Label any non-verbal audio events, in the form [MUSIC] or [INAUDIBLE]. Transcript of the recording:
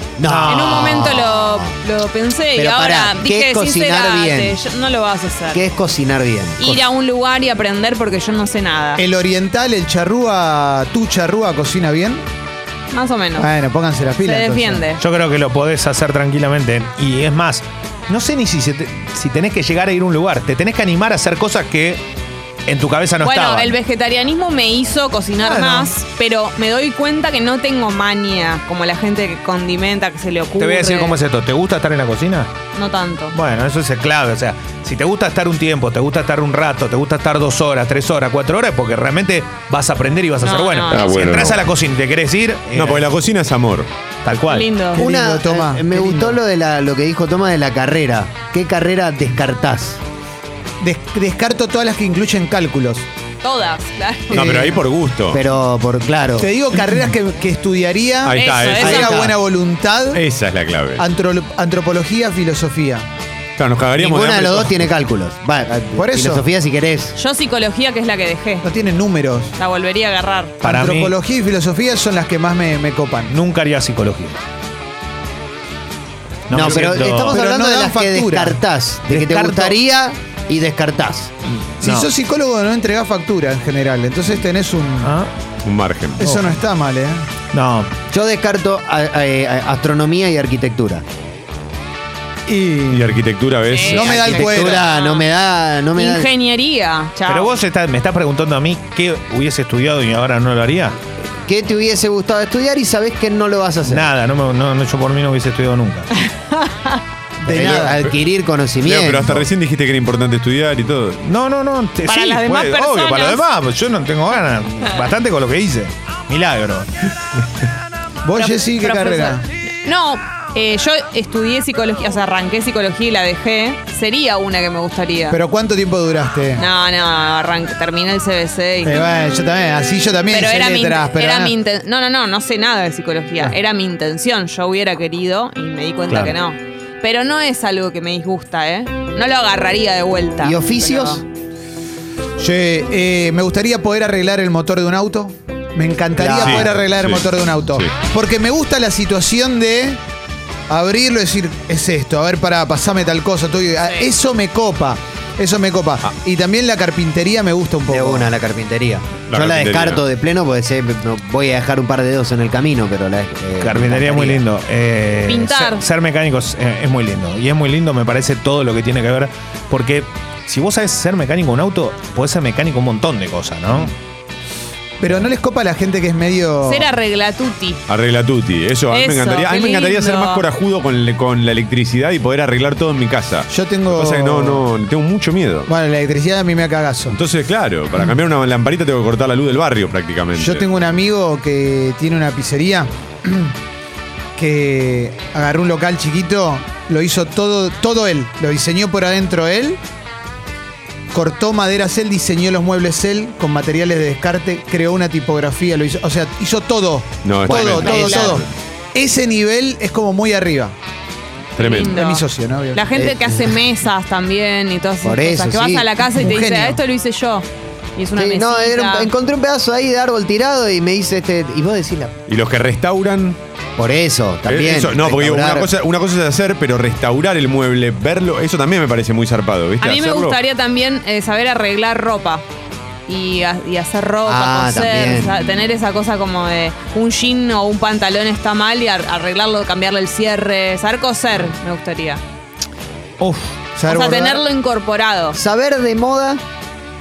No. En un momento lo, lo pensé y Ah. Pero ahora pará, ¿qué dije, es cocinar sincerate, bien? yo- no lo vas a hacer. ¿Qué es cocinar bien? Ir a un lugar y aprender porque yo no sé nada. El oriental, el charrúa, tu charrúa cocina bien. Más o menos. Bueno, pónganse las Se pilas. Ah, entonces. defiende. Yo creo que lo podés hacer tranquilamente. Y es más, no sé ni si, se te- si tenés que llegar a ir a un lugar. Te tenés que animar a hacer cosas que en tu cabeza no bueno, estaban. el vegetarianismo me hizo cocinar Bueno. más, pero me doy cuenta que no tengo manía, como la gente que condimenta, que se le ocurre. Te voy a decir cómo es esto. ¿Te gusta estar en la cocina? No tanto. Bueno, eso es clave. O sea, si te gusta estar un tiempo, te gusta estar un rato, te gusta estar dos horas, tres horas, cuatro horas, porque realmente vas a aprender y vas a No, ser bueno. no, no. Ah, si bueno, entras no. a la cocina y te querés ir, eh, No, porque la cocina es amor. tal cual. Lindo. Qué Una, lindo, Tomá, eh, me qué gustó lindo. lo de la, lo que dijo Toma de la carrera. ¿Qué carrera descartás? Des- descarto todas las que incluyen cálculos. Todas, claro. No, Eh, pero ahí por gusto. Pero por claro. Te digo carreras que, que estudiaría. Ahí si está, Eso, esa, eso. hubiera está. buena voluntad. esa es la clave. antrolo- antropología, filosofía. Claro, nos cagaríamos Ninguna de los hambre. dos tiene cálculos. Va, eh, Por eso. Filosofía si querés. Yo psicología, que es la que dejé. No tienen números. La volvería a agarrar. Para mí, antropología y filosofía son las que más me, me copan. nunca haría psicología. No, me pero siento- estamos Pero hablando no de dan las que factura. descartás. De que te Descarto. gustaría y descartás. Si No. sos psicólogo no entregás factura en general, entonces tenés un... ¿Ah? Un margen. Eso no está mal, ¿eh? No, Yo descarto a- a- a- astronomía y arquitectura. Y Y... arquitectura, ¿ves? Sí. No me da el Arquitectura. cuero. Arquitectura no me da. No me da Ingeniería. Chao. pero vos estás- me estás preguntando a mí qué hubiese estudiado y ahora no lo haría. ¿Qué te hubiese gustado estudiar y sabés que no lo vas a hacer? Nada, no, me- no- no, yo por mí no hubiese estudiado nunca. De Eh, nada. Adquirir Leo, conocimiento. pero hasta recién dijiste que era importante estudiar y todo. No, no, no. te- Para las demás Obvio, para los personas. demás. Yo no tengo ganas. Bastante con lo que hice. Milagro. Vos, Pro- Jessy, ¿qué profesor. carrera? No, eh, yo estudié psicología, o sea, arranqué psicología y la dejé. Sería una que me gustaría. ¿Pero cuánto tiempo duraste? no, no, arranqué, terminé el CBC y... Eh, bueno, yo también, así yo también pero hice era, mi, letras, pero era no. Ah. mi inten- No, no, no, no sé nada de psicología. Era mi intención. Yo hubiera querido y me di cuenta Claro. que no. Pero no es algo que me disgusta, ¿eh? No lo agarraría de vuelta. ¿Y oficios? pero- Che, eh, me gustaría poder arreglar el motor de un auto. Me encantaría Claro. poder Sí, arreglar el sí, motor de un auto. sí. Porque me gusta la situación de abrirlo y decir, es esto, a ver, para pasame tal cosa. todo y- ah, Eso me copa. Eso me copa. Y también la carpintería me gusta un poco. De una, la carpintería. La Yo la carpintería. descarto de pleno porque sé, no, voy a dejar un par de dedos en el camino, pero la. eh, Carpintería es muy lindo. Eh, Pintar. Ser, ser mecánico es, eh, es muy lindo. Y es muy lindo, me parece, todo lo que tiene que ver. Porque si vos sabes ser mecánico de un auto, podés ser mecánico de un montón de cosas, ¿no? Pero no les copa a la gente que es medio. Ser arreglatuti. Arregla tutti. Eso, a mí me Eso, encantaría. A mí qué me encantaría ser lindo. más corajudo con, le- con la electricidad y poder arreglar todo en mi casa. Yo tengo- Lo que pasa es que no, no, tengo mucho miedo. Bueno, la electricidad a mí me da cagazo. Entonces, claro, para cambiar una lamparita tengo que cortar la luz del barrio prácticamente. Yo tengo un amigo que tiene una pizzería [CLEARS THROAT] que agarró un local chiquito, lo hizo todo, todo él, lo diseñó por adentro él, cortó maderas él, diseñó los muebles él, con materiales de descarte, creó una tipografía, lo hizo, o sea, hizo todo, No, es todo, tremendo. todo, Claro. todo. Ese nivel es como muy arriba. Tremendo. Lindo. Es mi socio, ¿no? Obvio. La gente que hace mesas también y todas esas Eh, Por cosas. eso, Que vas sí. a la casa y Un te dice, genio. "Ah, esto lo hice yo. Y es una Sí, no, mesita. era un- encontré un pedazo ahí de árbol tirado y me dice este. Y vos decís la. Y los que restauran. eh, Por eso, Eh, también. Eso, no, porque digo, una restaurar. cosa, una cosa es hacer, pero restaurar el mueble, verlo, eso también me parece muy zarpado, ¿viste? A mí me Hacerlo. gustaría también eh, saber arreglar ropa. Y, ha- y hacer Ah, ropa, coser, también. sa- tener esa cosa como de un jean o un pantalón está mal y ar- arreglarlo, cambiarle el cierre, saber coser, me gustaría. Uf, O saber sea, bordar. tenerlo incorporado. Saber de moda.